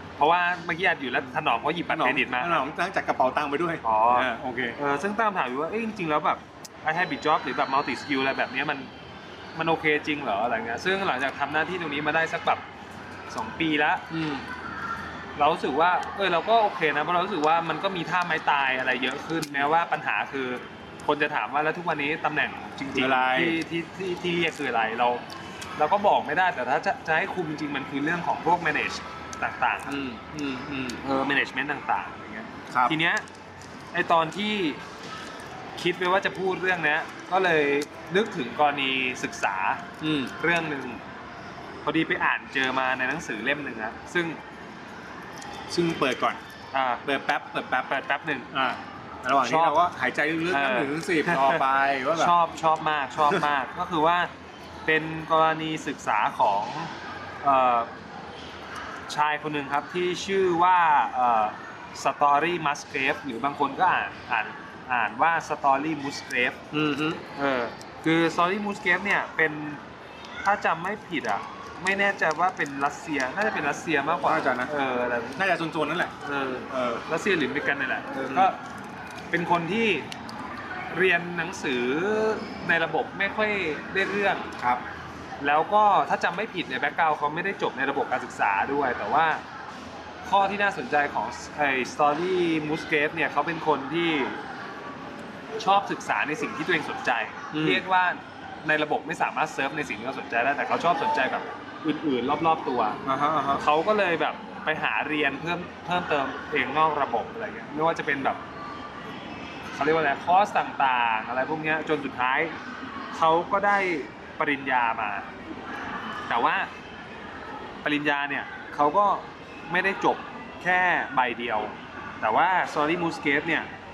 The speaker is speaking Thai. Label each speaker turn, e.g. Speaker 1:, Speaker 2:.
Speaker 1: เพราะว่าเมื่อกี้อาจอยู่แล้วถนอมเขาหยิบบัตรเครดิตมา
Speaker 2: ขนมตั้งจากกระเป๋าตังค์ไปด้วย
Speaker 1: อ๋อ
Speaker 2: าโอเค
Speaker 1: เออซึ่งตามถามอยู่ว่า เอ้ยจริงๆ แล้วแบบไอไฮบริดจ็อบหรือแบบมัลติสกิลอะไรแบบเนี้ยมัน มันโอเคจริงเหรออะไรเงี้ย ซึ่งหลังจากทำหน้าที่ตรงนี้มาได้สักแบบสองปีแล้ว
Speaker 2: อืม
Speaker 1: เรารู้สึกว่า เออเราก็โอเคนะ เพราะเรารู้สึกว่ามันก็มีท่าไม้ตายอะไรเยอะขึ้น แม้ว่าปัญหาคือ คนจะถามว่าแล้วทุกวันนี้ตำแหน่งจริ
Speaker 2: คือง อะไร
Speaker 1: ๆที่ที่ที่ที่เรียกคืออะไรเรา เราก็บอกไม่ได้แต่ถ้าจะจะให้คุมจริงๆมันคือเรื่องของพวก manage ต่าง
Speaker 2: อืมอืมอืม
Speaker 1: ๆเออ management ต่างๆอย่างเงี้ย
Speaker 2: ครับ
Speaker 1: ทีเนี้ยไอตอนที่คิดไว้ว่าจะพูดเรื่องเนี้ยก็เลยนึกถึงกรณีศึกษา
Speaker 2: อืม
Speaker 1: เรื่องหนึ่งพอดีไปอ่านเจอมาในหนังสือเล่มหนึ่งนะซึ่ง
Speaker 2: ซึ่งเปิดก่อน
Speaker 1: อ่า
Speaker 2: เปิดแป๊บ เปิดแป๊บ
Speaker 1: เปิดแป๊บหนึ่ง
Speaker 2: อ่า ระหว่าง
Speaker 1: ช
Speaker 2: นี้
Speaker 1: อบ
Speaker 2: เราก็หายใจลึกๆ
Speaker 1: เอ
Speaker 2: นับ
Speaker 1: อ
Speaker 2: หนึ่งถึงสิบรอไปว่าแบบ
Speaker 1: ชอบชอบมากชอบมาก ก็คือว่าเป็นกรณีศึกษาของเอ่อชายคนหนึ่งครับที่ชื่อว่าสตอรี่มัสเกรฟหรือบางคนก็อ่านอ่านอ่านว่าสตอรี่มูสเกรฟ
Speaker 2: อืมฮึ
Speaker 1: เออคือสตอรี่มูสเกรฟเนี่ยเป็นถ้าจำไม่ผิดอ่ะไม่แน่ใจว่าเป็นรัสเซียน่าจะเป็นรัสเซียมากกว่า
Speaker 2: น่าจะนะ
Speaker 1: เอออะไร
Speaker 2: น่าจะโซนๆนั่นแหละ
Speaker 1: เออ
Speaker 2: เออ
Speaker 1: รัสเซียหรืออเมริกันนี่แหละเออ
Speaker 2: อืม
Speaker 1: ก็เป็นคนที่เรียนหนังสือในระบบไม่ค่อยได้เรื่อง
Speaker 2: ครับ
Speaker 1: แล้วก็ถ้าจำไม่ผิดเนี่ยแบ็กกราวเขาไม่ได้จบในระบบการศึกษาด้วย แต่ว่าข้อที่น่าสนใจของไอ้สตอรี่มูสเกฟเนี่ยเขาเป็นคนที่ชอบศึกษาในสิ่งที่ตัวเองสนใจ
Speaker 2: อืม
Speaker 1: เรียกว่าในระบบไม่สามารถเซิร์ฟในสิ่งที่เขาสนใจได้แต่เขาชอบสนใจแบบอื่นๆ รอบๆตัว
Speaker 2: อ่าฮะอ่าฮะ
Speaker 1: เขาก็เลยแบบไปหาเรียนเพิ่มเพิ่มเติมเองนอกระบบอะไรเงี้ยไม่ว่าจะเป็นแบบเขาเรียกว่าอะไรคอร์สต่างๆ อะไรพวกเนี้ยจนสุดท้ายเขาก็ได้ปริญญามา แต่ว่าปริญญาเนี่ยเขาก็ไม่ได้จบแค่ใบเดียว แต่ว่าซอรี่มูสเกสเนี่ย